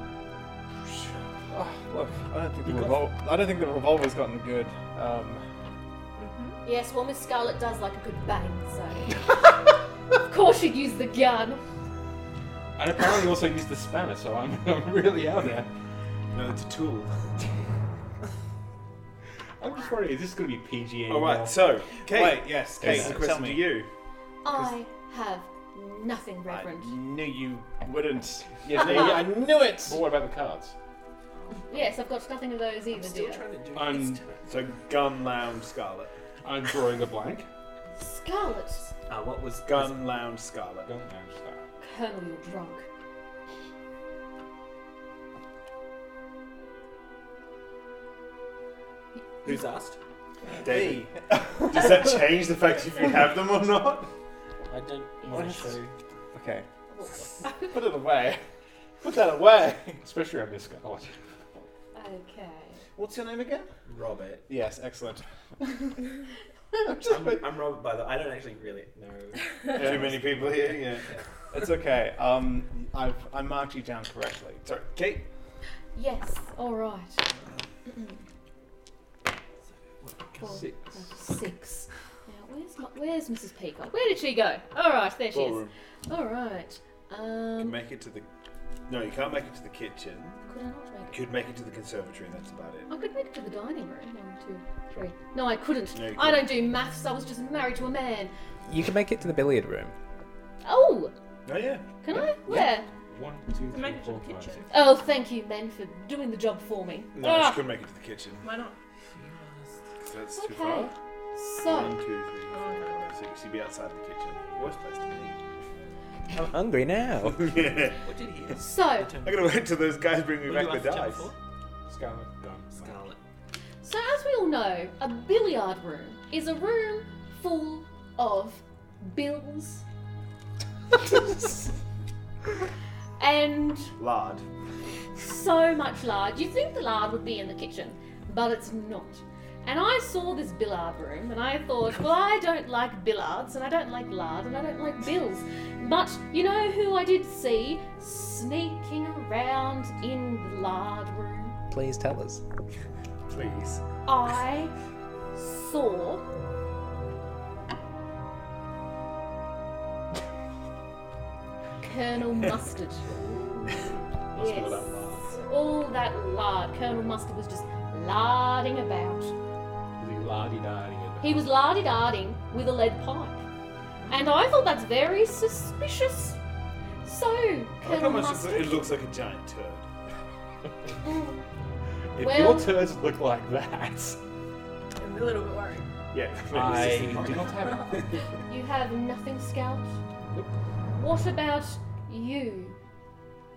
Oh, look, I don't think the revol- I don't think the revolver's gotten good. Um, Yes, well, Miss Scarlet does like a good bang, so. of course she'd use the gun. And apparently also used the spanner, so I'm, I'm really out there. No, it's a tool. I'm just worried, is this going to be PG All anymore? right, so Kate, Wait, yes, Kate, Kate, this is a tell question me. to you. I have nothing, Reverend. knew you wouldn't. Yes, I knew- I knew it. But what about the cards? Yes, I've got nothing of those either, still dear. trying to do it I'm, this time. So gun lounge Scarlet. I'm drawing a blank. Scarlet, Uh, what was Gun lounge Scarlet. Don't manage that. Colonel, you're drunk. Who's asked? Davey. Does that change the fact if you have them or not? I don't want to show. Okay. Put it away. Put that away. Especially around this card. Okay. What's your name again? Robert. Yes, excellent. I'm, I'm Robert, by the way. I don't actually really know. Too many people here, yeah. It's okay. Um, I've I marked you down correctly. Sorry, Kate. Yes, alright. Six. Six. Now, where's, my, where's Mrs. Peacock? Where did she go? Alright, there she is. Ballroom. Alright. You can Um, make it to the. No, you can't make it to the kitchen. could I not make You it? could make it to the conservatory, and that's about it. I could make it to the dining room. One, two, three. No, I couldn't. No, you I don't do maths. I was just married to a man. You can make it to the billiard room. Oh, Oh yeah. can I? Where? One, two, Can three, make it to four, the five, kitchen. six. Oh, thank you, men, for doing the job for me. No, you Ah, could make it to the kitchen. Why not? 'cause That's too okay. Oh. far. One, So, two, three, four, five, six. You'd be outside the kitchen. Worst place to be. I'm hungry now. yeah. What did he ask? so, I gotta wait till those guys bring me Would you back like the to check dice. for? Scarlet, done. Scarlet. so as we all know, a billiard room is a room full of bills and Lard. so much lard. You'd think the lard would be in the kitchen, but it's not. And I saw this billard room and I thought, well, I don't like billards and I don't like lard and I don't like bills. But you know who I did see sneaking around in the lard room? Please tell us. Please. I saw. Colonel Mustard. yes. All that lard. Colonel Mustard was just larding about. Is he lardy-dardy about? He was lardy darding with a lead pipe. And I thought that's very suspicious. So, I like how Colonel much it's- Mustard. it looks like a giant turd. Mm. If Well- your turds look like that, I'm a little bit worried. Yeah. I do not have it. You have nothing, Scout? Nope. What about you,